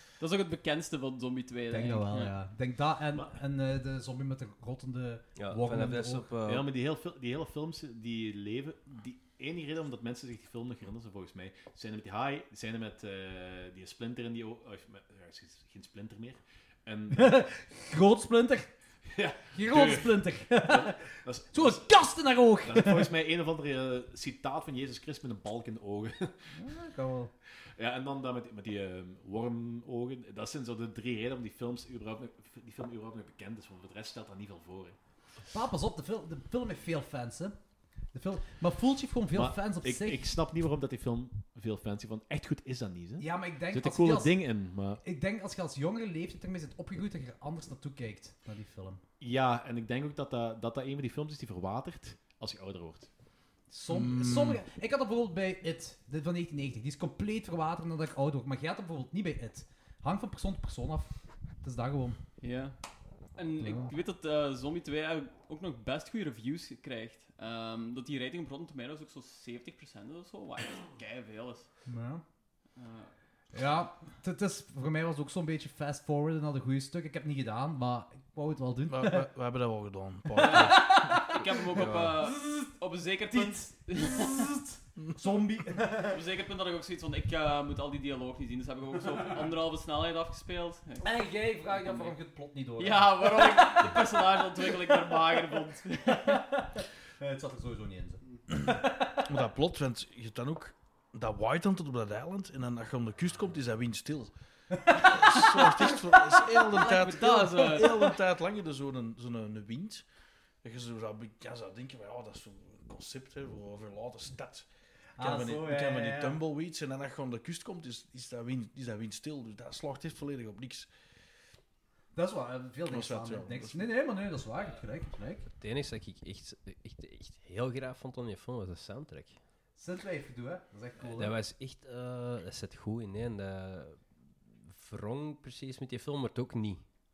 Dat is ook het bekendste van Zombie 2. Ik denk dat wel, ja. Ik denk dat en, Maar- en eh, de zombie met de rottende... Ja, Walking vanaf in dat the is Oak. op... eh, Ja, maar die, heel fil- die hele films die leven, die enige reden omdat mensen zich die film nog herinneren, zijn volgens mij, zijn er met die high, zijn er met eh, die splinter in die o- of met- ja, is het geen splinter meer. En Groot splinter. Ja. Groot Tuur. splinter. dat is, dat is- Zo'n kast in haar oog. dat is volgens mij een of andere eh, citaat van Jezus Christus met een balk in de ogen. Ja, kan wel. ja, en dan dat met, met die eh, wormogen. Dat zijn zo de drie redenen om die, films überhaupt, nog- die film überhaupt nog bekend is, want voor de rest stelt dat niet veel voor. hè. Pa, pas op, de film, de film heeft veel fans, hè. De film, maar Fulci heeft gewoon veel Maar fans op Ik, zich. ik snap niet waarom dat die film veel fancy van echt goed is dat niet. Hè? ja, maar ik er denk, zitten als je coole als, dingen in, maar... ik denk als je als jongere leeftijd ermee zit opgegroeid, dat je er anders naartoe kijkt, naar die film. Ja, en ik denk ook dat dat, dat, dat een van die films is die verwatert als je ouder wordt. Som, Sommige... Ik had dat bijvoorbeeld bij It, dit van 1990. Die is compleet verwaterd nadat ik oud word. Maar jij had dat bijvoorbeeld niet bij It. Hangt van persoon tot persoon af. Het is daar gewoon. Ja. En Ja. ik weet dat eh, Zombie 2 eigenlijk ook nog best goede reviews krijgt. Ehm, dat die rating op Rotten Tomatoes ook zo 70% is of zo, wat kei veel is. Ja. Eh, Ja, het- het is, voor mij was het ook zo'n beetje fast forwarden naar de goede stuk. Ik heb het niet gedaan, maar ik wou het wel doen. Maar we, we hebben dat wel gedaan. een paar keer. ik heb hem ook op, eh, op een zeker punt... Zombie. op een zeker punt had ik ook zoiets van, ik eh, moet al die dialoog niet zien. Dus heb ik hem ook zo op anderhalve snelheid afgespeeld. En jij vraagt dan waarom je het plot niet door hebt. Ja, waarom ik de personageontwikkeling maar mager vond. Eh, het zat er sowieso niet in. zo. maar dat plot, want je hebt dan ook dat white tot op dat eiland. En dan als je om de kust komt, is dat wind stil. Dat is zo echt van- dat is heel de tijd, dat heel, eens uit. heel de tijd lang heb je zo'n zo'n een wind. Dat je zo zou, be- ja, zou denken, van, ja, dat is zo'n concept hè, voor een verlaten stad. Ik Ah, ken van die, zo, ik ja, ken van ja, die ja. tumbleweeds. En dan als je om de kust komt, is, is, dat, wind, is dat wind stil. Dus dat slaagt echt volledig op niks. Dat is waar, eh, veel Dat dingen is wel staan met zo. niks. Dat is- Nee, nee, maar nee, dat is waar. Je hebt gelijk, je hebt gelijk. Het enige dat ik echt, echt, echt heel graag vond aan die film was de soundtrack. Zet wij even doen, hè. Dat is echt cool. hè. Dat was echt... eh, dat zit goed in, hè. En dat wrong precies met die film, maar het ook niet.